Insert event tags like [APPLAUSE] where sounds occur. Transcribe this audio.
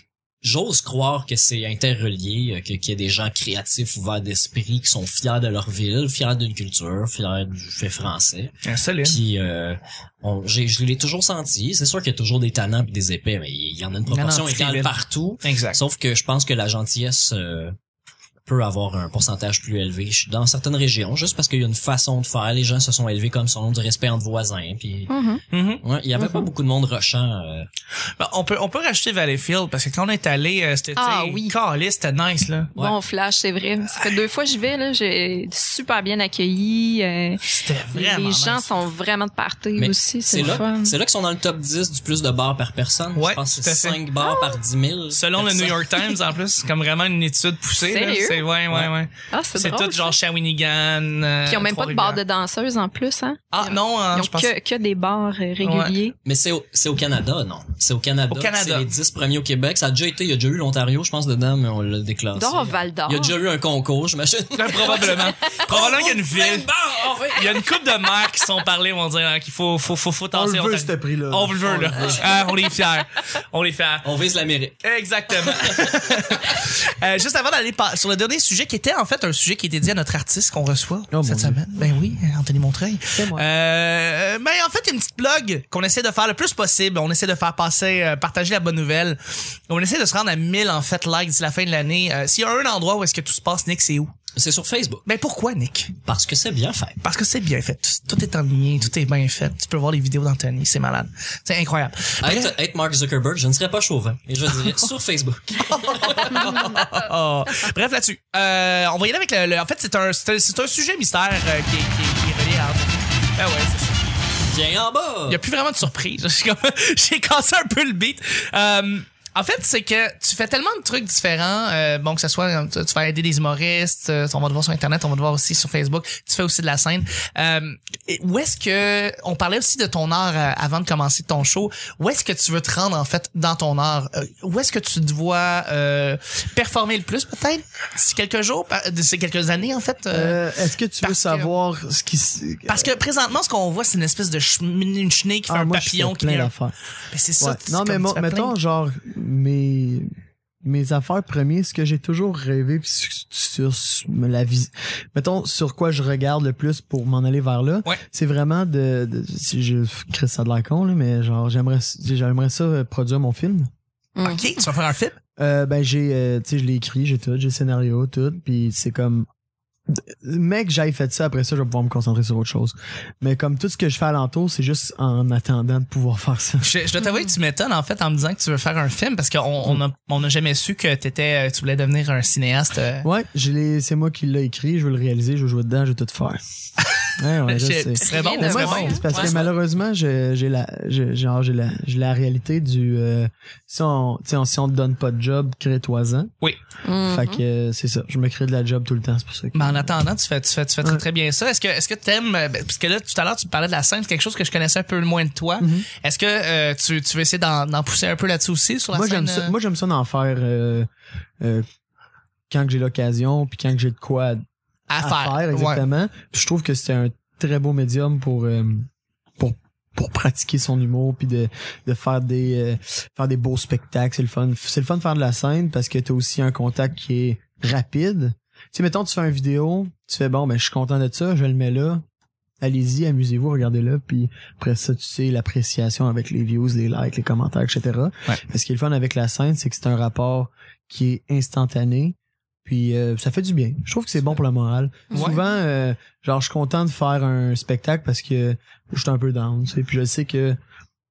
J'ose croire que c'est interrelié, euh, que- qu'il y a des gens créatifs, ouverts d'esprit, qui sont fiers de leur ville, fiers d'une culture, fiers du fait français. Solide. Puis euh, on- j'ai- je l'ai toujours senti. C'est sûr qu'il y a toujours des tannants et des épais, mais il y en a une Il y en a proportion en égale tribune. partout. Exact. Sauf que je pense que la gentillesse euh, peut avoir un pourcentage plus élevé Je- dans certaines régions, juste parce qu'il y a une façon de faire. Les gens se sont élevés comme ça, ont du respect entre voisins. Puis Mhm. Mhm. ouais, il y avait pas beaucoup de monde rushant. euh. Ben, on peut on peut rajouter Valleyfield parce que quand on est allé euh, c'était Ah tu sais, oui. caliste, c'était nice là. Ouais. Bon flash, c'est vrai. Ça fait deux fois que je vais, là. J'ai super bien accueilli. euh, C'était vraiment les gens nice. sont vraiment de party Mais aussi. C'est C'est le là, fun. c'est là qu'ils sont dans le top 10 du plus de bars par personne. Ouais, je pense que tout à c'est fait. 5 bars par 10 000. Selon le New York Times en plus, c'est comme vraiment une étude poussée là. Sérieux? c'est ouais ouais Ouais. ouais. Ah, c'est C'est drôle. tout genre Shawinigan. euh, Puis ils ont même pas de bar de danseuses en plus, hein? Ah non, hein, Ils ont je pense. que, que des bars euh, réguliers. Mais c'est au, c'est au Canada, non? C'est au Canada. Au Canada. C'est les 10 premiers au Québec. Ça a déjà été, il y a déjà eu l'Ontario, je pense, dedans, mais on l'a déclassé. Dors Val d'Or. Il y a déjà eu un concours, j'imagine. [LAUGHS] [LAUGHS] Très probablement. probablement qu'il y a une ville. barre, Il y a une coupe de mères qui sont parlées, on dirait hein, qu'il faut faut faut faut On tasser, le veut, ce t'a- prix-là. on le veut là. Ah, on est fiers. On est fiers. On vise l'Amérique. Exactement. [LAUGHS] Euh, juste avant d'aller par- sur le dernier sujet qui était en fait un sujet qui est dédié à notre artiste qu'on reçoit Oh, mon cette Dieu. semaine. Ben oui, Anthony Montreuil. Euh, mais en fait, il y a une petite blog qu'on essaie de faire le plus possible. On essaie de faire passer, euh, partager la bonne nouvelle. On essaie de se rendre à 1000 en fait likes d'ici la fin de l'année. Euh, S'il y a un endroit où est-ce que tout se passe, Nick, c'est où? C'est sur Facebook. Ben pourquoi, Nick? Parce que c'est bien fait. Parce que c'est bien fait. Tout, tout est en ligne, tout est bien fait. Tu peux voir les vidéos d'Anthony, c'est malade. C'est incroyable. Être, être Mark Zuckerberg, je ne serais pas chauvin. Et je dirais sur Facebook. Ah, ah. [LAUGHS] Bref, là-dessus. Euh, on va y aller avec le. le- en fait, c'est un, c'est un, c'est un sujet mystère euh, qui, est- qui, est- qui est relié à. Ah ouais, c'est ça. Viens en bas! [LAUGHS] Il n'y a plus vraiment de surprise. Je suis comme- J'ai cassé un peu le beat. Euh, En fait, c'est que tu fais tellement de trucs différents. euh, bon, que ce soit, euh, tu tu vas aider des humoristes, euh, on va te voir sur Internet, on va te voir aussi sur Facebook. Tu fais aussi de la scène. Euh, et où est-ce que, on parlait aussi de ton art euh, avant de commencer ton show. Où est-ce que tu veux te rendre, en fait, dans ton art? Euh, où est-ce que tu te vois euh, performer le plus, peut-être? D'ici quelques jours, par- d'ici quelques années, en fait? euh, Euh, Est-ce que tu veux parce que- savoir ce qui s- Parce que présentement, ce qu'on voit, c'est une espèce de ch- une chenille qui fait Euh, Ah, un moi, je papillon fais qui plein vient- d'affaires. Mais Ben, c'est ça. Ouais. tu- Non, comme mais tu mo- fais plein mettons, de- genre, mes, mes affaires premières, ce que j'ai toujours rêvé, puis sur, sur- sur la vie, mettons, sur quoi je regarde le plus pour m'en aller vers là, Ouais. c'est vraiment de, de- si je crée ça de la con, là, mais genre, j'aimerais, j'aimerais ça euh, produire mon film. Ok, tu vas faire un film? Euh, ben, j'ai, euh, tu sais, je l'ai écrit, j'ai tout, j'ai le scénario, tout, puis c'est comme, mec, j'aille fait ça, après ça, je vais pouvoir me concentrer sur autre chose. Mais comme tout ce que je fais alentour, c'est juste en attendant de pouvoir [LAUGHS] faire ça. Je, je dois t'avouer que tu m'étonnes en fait en me disant que tu veux faire un film parce qu'on on a, on a jamais su que t'étais, euh, tu voulais devenir un cinéaste. euh. Ouais, je l'ai- c'est moi qui l'ai écrit, je veux le réaliser, je veux jouer dedans, je veux tout [LAUGHS] faire. Ouais, ouais, je C'est sais. c'est très bon, Rien Mais de c'est moi, très moins. bon. c'est parce Ouais. que malheureusement, je- j'ai la, je- genre, j'ai la, j'ai la réalité du, euh, si on, tu sais, si on te donne pas de job, crée-toi-en. Mm. Fait que, euh, c'est ça. Je me crée de la job tout le temps, c'est pour ça que. Mm-hmm. Mais en attendant, tu fais, tu fais, tu fais très, Ouais. très bien ça. Est-ce que, est-ce que t'aimes, euh, ben, parce que là, tout à l'heure, tu parlais de la scène, c'est quelque chose que je connaissais un peu moins de toi. Mhm. Est-ce que euh, tu, tu veux essayer d'en, d'en pousser un peu là-dessus aussi sur la Moi, scène? j'aime ça, euh? moi, j'aime ça d'en faire, euh, euh, quand que j'ai l'occasion, puis quand que j'ai de quoi à, à faire. faire, Ouais. exactement. Puis je trouve que c'était un très beau médium pour euh, pour pour pratiquer son humour puis de, de faire des euh, faire des beaux spectacles, c'est le fun. C'est le fun de faire de la scène parce que tu as aussi un contact qui est rapide. Tu sais mettons tu fais une vidéo, tu fais bon ben je suis content de ça, je le mets là. Allez-y, amusez-vous, regardez-le, puis après ça, tu sais l'appréciation avec les views, les likes, les commentaires, etc. Ouais. Mais ce qui est le fun avec la scène, c'est que c'est un rapport qui est instantané, puis euh, ça fait du bien. Je trouve que c'est bon pour le moral. Ouais. Souvent, euh, genre, je suis content de faire un spectacle parce que je suis un peu down, tu sais, puis je sais que